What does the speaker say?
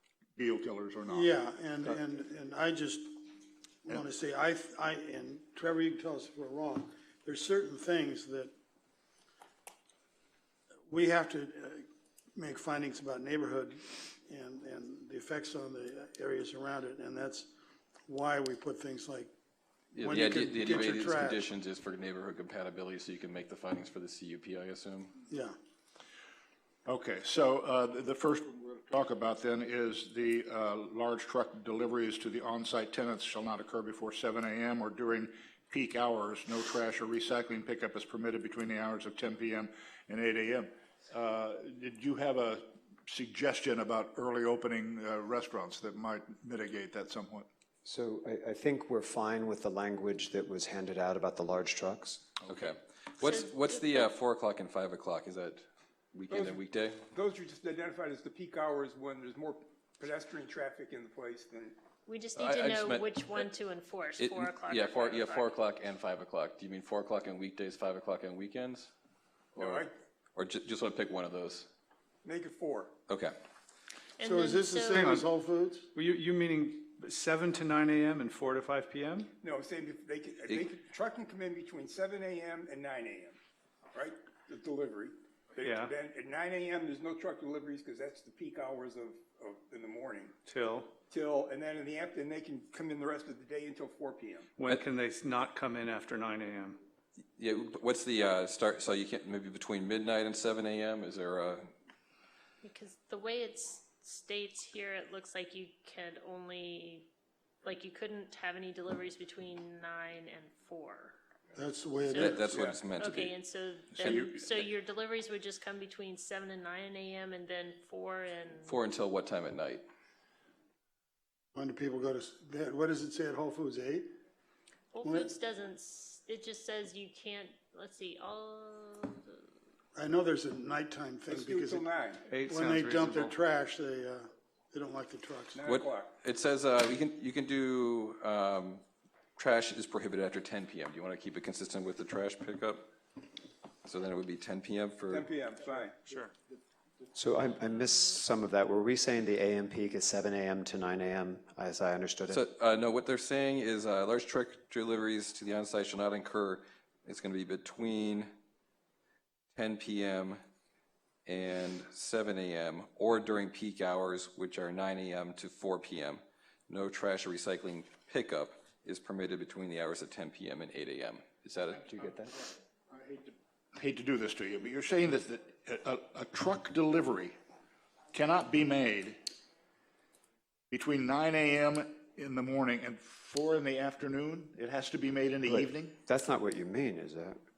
deal killers or not. Yeah, and, and, and I just want to say, I, I, and Trevor, you can tell us if we're wrong, there's certain things that we have to uh, make findings about neighborhood and, and the effects on the areas around it, and that's why we put things like, Yeah, when the you idea, can the get your idea of these trash. conditions is for neighborhood compatibility, so you can make the findings for the CUP, I assume? yeah, Okay, so uh, the- the first one we're going to talk about then is the uh, large truck deliveries to the on-site tenants shall not occur before 7 AM or during peak hours. No trash or recycling pickup is permitted between the hours of 10 PM and 8 AM. Uh, Did you have a suggestion about early opening uh, restaurants that might mitigate that somewhat? So I, I think we're fine with the language that was handed out about the large trucks. Okay. What's, what's the uh, four o'clock and five o'clock? Is that weekend and weekday? Those are just identified as the peak hours when there's more pedestrian traffic in the place than, We just I- need I to just know meant- which one to enforce, It- four o'clock Yeah, or four, five yeah, four o'clock. o'clock and five o'clock. Do you mean four o'clock on weekdays, five o'clock on weekends? no, I, Or ju- just want to pick one of those? make it four. Okay. And so is then- this the so- same as Whole Foods? Well, you, you meaning seven to nine AM and four to five PM? No, I'm saying if they could, if they could, truck can come in between seven AM and nine AM, right? The delivery. They- Yeah. Then at nine AM, there's no truck deliveries because that's the peak hours of, of, in the morning. Till, Till, and then in the afternoon, they can come in the rest of the day until four PM. when can they not come in after nine AM? Yeah, but what's the uh, start, so you can't, maybe between midnight and seven AM? Is there a, Because the way it states here, it looks like you could only, like you couldn't have any deliveries between nine and four. That's the way it that- is. that's what it's meant to Okay, be? and so then, so your deliveries would just come between seven and nine AM and then four and, Four until what time at night? When do people go to, s- that- what does it say at Whole Foods, eight? Whole Well, it- Foods doesn't, s- it just says you can't, let's see, all, I know there's a nighttime thing Let's do it because till it- nine, Eight when they sounds dump their reasonable. trash, they, uh, they don't like the trucks. nine What, o'clock. it says, uh, you can, you can do, um, trash is prohibited after ten PM. Do you want to keep it consistent with the trash pickup? So then it would be ten PM Ten for, PM, fine. So I, I missed some of that. Were we saying the AM peak is seven AM to nine AM, as I understood it? so, uh, no, what they're saying is, uh, large truck deliveries to the onsite shall not incur, it's going to be between ten PM and seven AM, or during peak hours, which are nine AM to four PM. No trash or recycling pickup is permitted between the hours of ten PM and eight AM. Is that it? Do you get that? hate to do this to you, but you're saying that the- a, a- a truck delivery cannot be made between 9 AM in the morning and 4 in the afternoon? It has to be made in the But evening? That's not what you mean, is it?